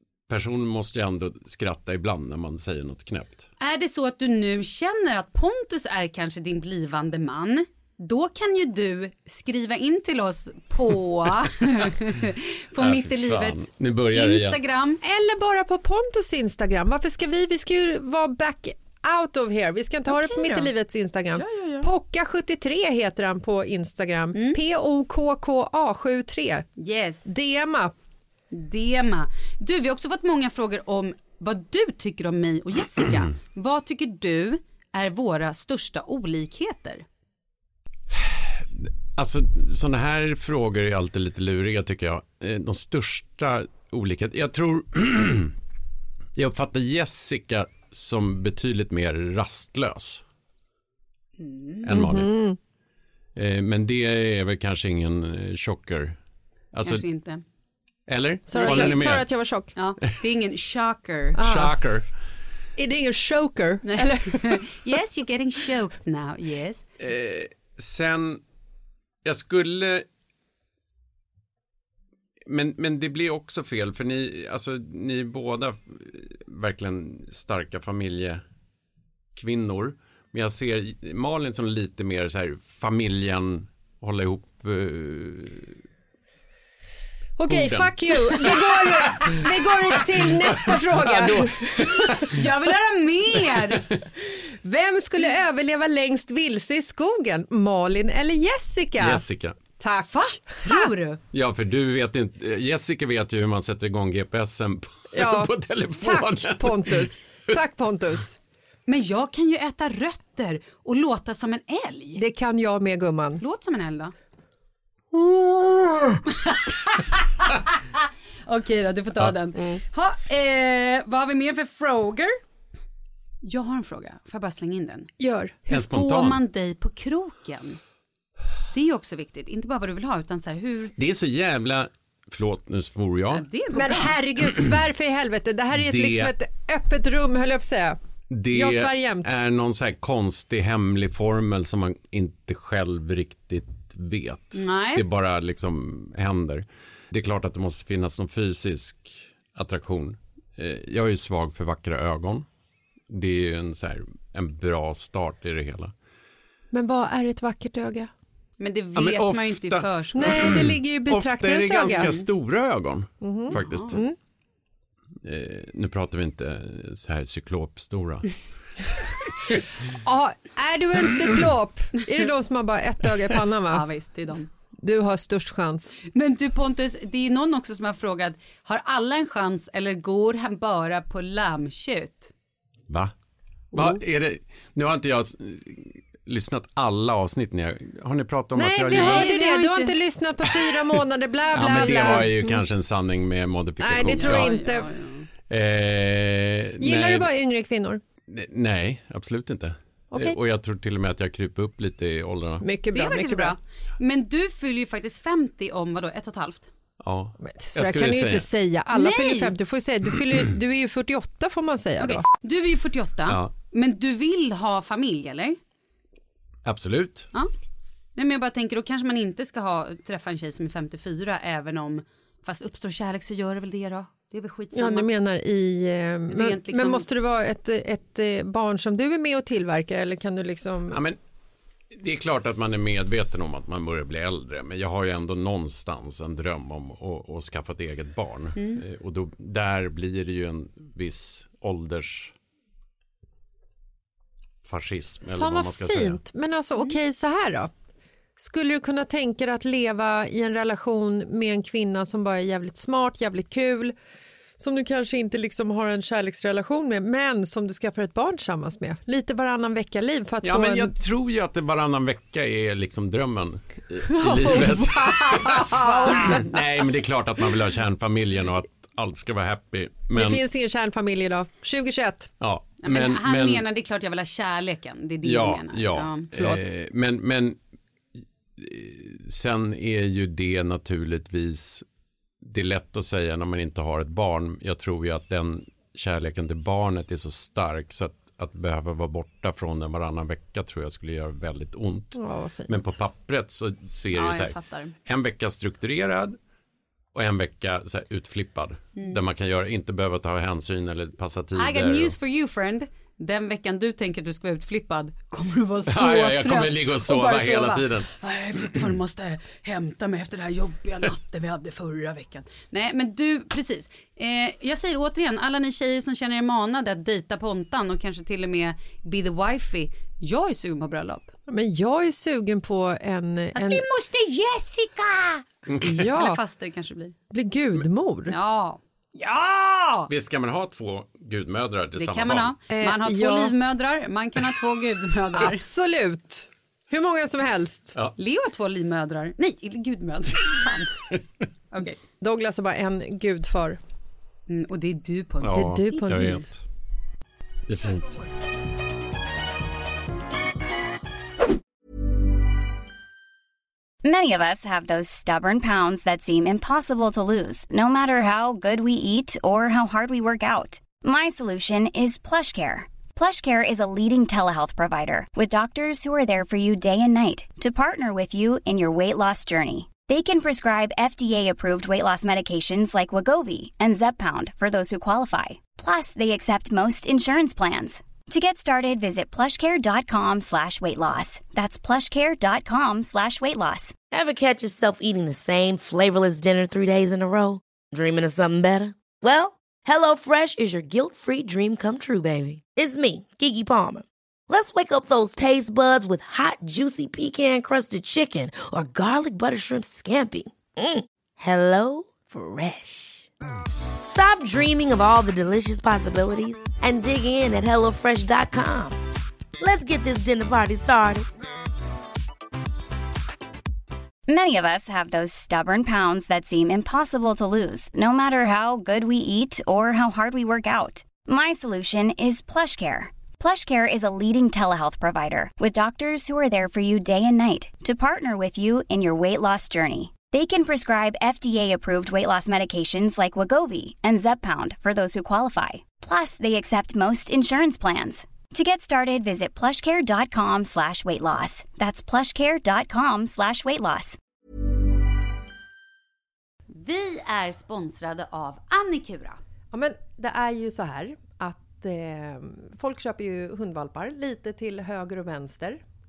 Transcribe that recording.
personen måste ju ändå skratta ibland när man säger något knäppt. Är det så att du nu känner att Pontus är kanske din blivande man, då kan ju du skriva in till oss på, på Äh, Mitt i fy livet fan. Nu börjar det igen. Instagram. Eller bara på Pontus Instagram. Varför ska vi? Vi ska ju vara back out of here. Vi ska inte ha det på Mitt i livets Instagram. Pocka73 heter han på Instagram. Mm. P-O-K-K-A-73. Yes, DMa. Dema. Du, vi har också fått många frågor om vad du tycker om mig och Jessica. vad tycker du är våra största olikheter? Alltså sådana här frågor är alltid lite luriga tycker jag. Eh, De största olikheterna, jag tror, jag uppfattar Jessica som betydligt mer rastlös Mm. än Malin. Mhm. Eh, Men det är väl kanske ingen eh, chocker. Alltså, Kanske inte. eller? Sa du att Håller ni jag- med? sa du att Ah. jag var tjock? Ja, det är ingen shocker. Shocker. Är det ingen choker? Yes, you're getting choked now. Yes. Sen, jag skulle... Men, men det blir också fel, för ni, alltså, ni är båda eh, verkligen starka familjekvinnor. Men jag ser Malin som lite mer så här familjen, hålla ihop. eh, Okej, fuck you. Vi går, vi går till nästa fråga. Jag vill höra mer! Vem skulle överleva längst vilse i skogen? Malin eller Jessica? Jessica. Tack. Tror du? Ja, för du vet inte. Jessica vet ju hur man sätter igång GPSen på, Ja. på telefonen. Tack Pontus. Tack Pontus. Men jag kan ju äta rötter och låta som en älg. Det kan jag med gumman. Låt som en älg då. Okej då, du får ta den. Mm. Ha, eh, vad har vi mer för frågor? Jag har en fråga, får jag bara slänga in den? Gör. Hur En spontan. får man dig på kroken? Det är ju också viktigt, inte bara vad du vill ha utan så här hur... Det är så jävla, förlåt nu svor jag. Ja, det går Men bra. herregud, svär för i helvete. Det här är ett, Det- liksom ett öppet rum höll jag på att säga. Det Jag svär jämt. är någon så här konstig hemlig formel som man inte själv riktigt vet. Nej. Det bara liksom händer. Det är klart att det måste finnas någon fysisk attraktion. Eh, Jag är ju svag för vackra ögon. Det är ju en, så här, en bra start i det hela. Men vad är ett vackert öga? Men det vet men man ju inte i ofta- förskolan. Nej, det ligger ju i Mm. Ofta är det betraktarens ganska öga. stora ögon Mhm. faktiskt. Mm. Eh, nu pratar vi inte så här cyklopstora. Ja, är du en cyklop? är det de som har bara ett öga i pannan Ja va? visst, det är de. Du har störst chans. Men du Pontus, det är någon också som har frågat, har alla en chans eller går han bara på lammkött? Va? Va Oh. är det? Nu har inte jag s- lyssnat alla avsnitt. Ni har, har ni pratat om att Nej, jag vi gillar- hörde vi det. har Du har inte- inte lyssnat på fyra månader, bla Ja, bla men det var bla. ju kanske en sanning med Nej, modifikation. det tror jag Ja. inte. Eh, Gillar nej, du bara yngre kvinnor? ne- Nej, absolut inte. Okej. Eh, Och jag tror till och med att jag kryper upp lite i åldrarna. Mycket Det bra, var mycket mycket bra. bra. Men du fyller ju faktiskt 50 om vadå, ett och ett halvt? Ja. Så jag skulle kan du ju säga- inte säga. Alla Nej. fyller 50. Du, får ju säga. Du, fyller, du är ju 48 får man säga Okej, då. Du är ju 48, Ja. men du vill ha familj eller? Absolut. Ja. Nej men jag bara tänker, då kanske man inte ska ha, träffa en tjej som är 54 även om, fast uppstår kärlek så gör det väl det då? Det är väl Ja, skitsamma. du menar i... eh, Men, liksom- men måste det vara ett, eh, ett eh, barn som du är med och tillverkar eller kan du liksom... Ja, men, det är klart att man är medveten om att man börjar bli äldre. Men jag har ju ändå någonstans en dröm om att, att skaffa ett eget barn. Eh, Och då, där blir det ju en viss ålders fascism eller Fan vad vad man ska fint. säga. Men alltså okej, så här då. Skulle du kunna tänka dig att leva i en relation med en kvinna som bara är jävligt smart, jävligt kul, som du kanske inte liksom har en kärleksrelation med, men som du skaffar ett barn tillsammans med? Lite varannan vecka-liv för att Ja, få men en... jag tror ju att det varannan vecka är liksom drömmen i, i livet. Nej, men det är klart att man vill ha kärnfamiljen och att allt ska vara happy. Men, Det finns ingen kärnfamilj idag, 2021. ja, Nej, men, han menar det är klart jag vill ha kärleken, det är det Ja, jag menar. ja. Eh, men, men eh, sen är ju det naturligtvis, det är lätt att säga när man inte har ett barn. Jag tror ju att den kärleken till barnet är så stark så att, att behöva vara borta från den varannan vecka tror jag skulle göra väldigt ont. Ja, vad fint. Men på pappret så ser det Ja, ju så jag här, fattar. en vecka strukturerad och en vecka så här utflippad. Där man kan göra, inte behöva ta hänsyn eller passa tider. Mm. I got och- news for you friend. Den veckan du tänker att du ska vara utflippad kommer du vara så Ja, ja, jag trött kommer ligga och sova bara hela tiden. "Nej, Jag fortfarande måste hämta mig efter den här jobbiga natten vi hade förra veckan. Nej men du, precis. Eh, jag säger återigen, alla ni tjejer som känner er manade att dejta Pontan och kanske till och med be the wifey. Jag är sugen på bröllop. Men jag är sugen på en... en måste Jessica! Eller ja, faster kanske det blir. bli gudmor. Ja. Ja! Visst ska man ha två gudmödrar till Det samma kan man barn? ha. Man har Eh, två ja. livmödrar, man kan ha två gudmödrar. Absolut. Hur många som helst. Leo har två livmödrar. Nej, gudmödrar. Fan. Okej. Douglas är bara en gudfar. Mm, och det är du på en Ja, Det är du, Pontus. jag vet. Det är fint. Many of us have those stubborn pounds that seem impossible to lose, no matter how good we eat or how hard we work out. My solution is PlushCare. PlushCare is a leading telehealth provider with doctors who are there for you day and night to partner with you in your weight loss journey. They can prescribe FDA-approved weight loss medications like Wagovi and Zepbound for those who qualify. Plus, they accept most insurance plans. To get started, visit plushcare.com slash weight loss. That's plushcare.com slash weight loss. Ever catch yourself eating the same flavorless dinner three days in a row? Dreaming of something better? Well, HelloFresh is your guilt free dream come true, baby. It's me, Kiki Palmer. Let's wake up those taste buds with hot, juicy pecan crusted chicken or garlic butter shrimp scampi. Mm. Hello Fresh. Stop dreaming of all the delicious possibilities and dig in at HelloFresh.com. Let's get this dinner party started. Many of us have those stubborn pounds that seem impossible to lose, no matter how good we eat or how hard we work out. My solution is PlushCare. PlushCare is a leading telehealth provider with doctors who are there for you day and night to partner with you in your weight loss journey. They can prescribe FDA-approved weight loss medications like Wagovi and Zepbound for those who qualify. Plus, they accept most insurance plans. To get started, visit plushcare.com slash weight loss. That's plushcare.com slash weight loss. Vi är sponsrade av Annikura. Ja, men det är ju så här att eh, folk köper ju hundvalpar lite till höger och vänster.